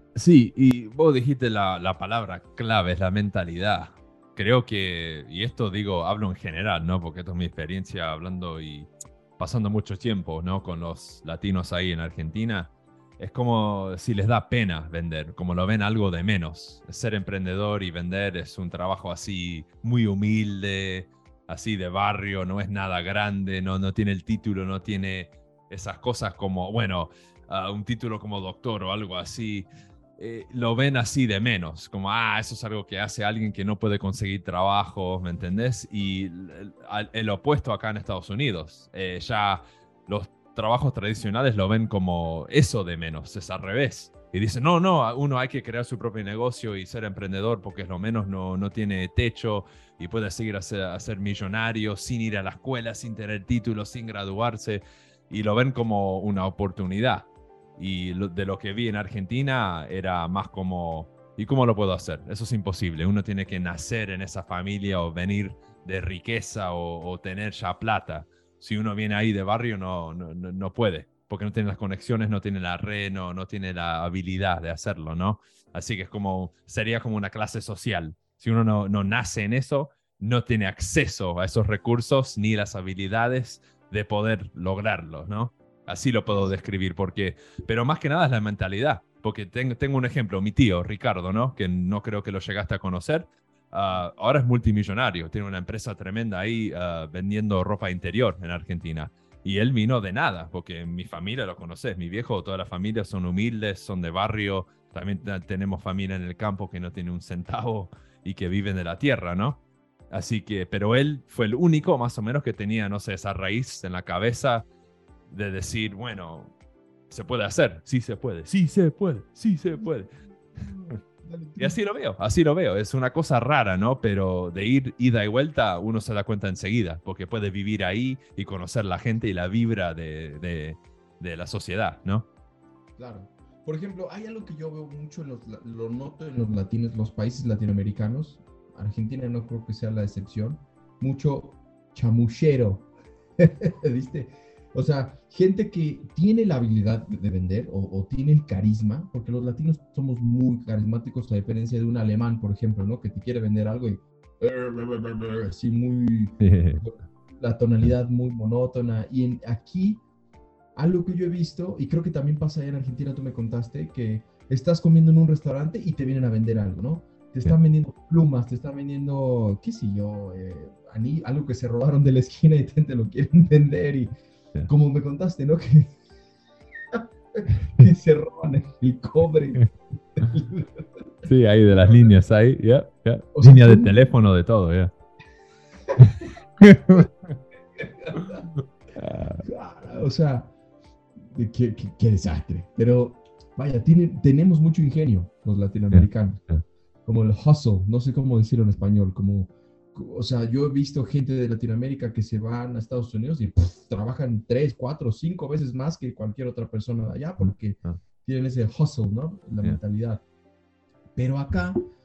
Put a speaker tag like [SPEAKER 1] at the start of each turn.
[SPEAKER 1] Sí, y vos dijiste la, la palabra clave, es la mentalidad. Creo que, y esto digo, hablo en general, ¿no? Porque esto es mi experiencia hablando y pasando mucho tiempo, ¿no? Con los latinos ahí en Argentina. Es como si les da pena vender, como lo ven algo de menos. Ser emprendedor y vender es un trabajo así muy humilde, así de barrio, no es nada grande, no, no tiene el título, no tiene esas cosas como, bueno, ah, un título como doctor o algo así eh, lo ven así de menos, como, ah, eso es algo que hace alguien que no puede conseguir trabajo, ¿me entendés? Y el, opuesto acá en Estados Unidos, eh, ya los trabajos tradicionales lo ven como eso de menos, es al revés. Y dicen, no, no, uno hay que crear su propio negocio y ser emprendedor porque es lo menos no, no tiene techo y puede seguir a ser, a ser millonario sin ir a la escuela, sin tener título, sin graduarse. Y lo ven como una oportunidad. Y de lo que vi en Argentina era más como, ¿y cómo lo puedo hacer? Eso es imposible. Uno tiene que nacer en esa familia o venir de riqueza o tener ya plata. Si uno viene ahí de barrio, no, no, no- puede, porque no tiene las conexiones, no tiene la red, no, no tiene la habilidad de hacerlo, ¿no? Así que es como, sería como una clase social. Si uno no, no nace en eso, no tiene acceso a esos recursos ni las habilidades de poder lograrlo, ¿no? Así lo puedo describir, porque, pero más que nada es la mentalidad. Porque tengo, tengo un ejemplo, mi tío, Ricardo, ¿no? Que no creo que lo llegaste a conocer. Ah, ahora es multimillonario, tiene una empresa tremenda ahí ah, vendiendo ropa interior en Argentina. Y él vino de nada, porque mi familia lo conoces, mi viejo, toda la familia son humildes, son de barrio, también tenemos familia en el campo que no tiene un centavo y que viven de la tierra, ¿no? Así que, pero él fue el único más o menos que tenía, no sé, esa raíz en la cabeza de decir, bueno, se puede hacer, sí se puede, sí se puede, sí se puede. Y así lo veo, así lo veo. Es una cosa rara, ¿no? Pero de ir ida y vuelta, uno se da cuenta enseguida, porque puede vivir ahí y conocer la gente y la vibra de, de, la sociedad, ¿no?
[SPEAKER 2] Claro. Por ejemplo, hay algo que yo veo mucho, en los, lo noto en los latinos, los países latinoamericanos. Argentina no creo que sea la excepción. Mucho chamuchero. ¿Viste? O sea, gente que tiene la habilidad de vender o, tiene el carisma, porque los latinos somos muy carismáticos, a diferencia de un alemán, por ejemplo, ¿no? Que te quiere vender algo y así muy la tonalidad muy monótona. Y en, aquí, algo que yo he visto, y creo que también pasa allá en Argentina, tú me contaste, que estás comiendo en un restaurante y te vienen a vender algo, ¿no? Te están vendiendo plumas, te están vendiendo, qué sé yo, eh, algo que se robaron de la esquina y te, te lo quieren vender y como me contaste, ¿no? Que, se roban el cobre.
[SPEAKER 1] Sí, ahí de las líneas, ahí, ya, ya. Línea de teléfono, de todo, ya.
[SPEAKER 2] o sea, qué, qué, desastre. Pero vaya, tiene, tenemos mucho ingenio los latinoamericanos. Como el hustle, no sé cómo decirlo en español, como o sea, yo he visto gente de Latinoamérica que se van a Estados Unidos y trabajan tres, cuatro, cinco veces más que cualquier otra persona de allá porque ah. tienen ese hustle, ¿no? La mentalidad. Pero acá,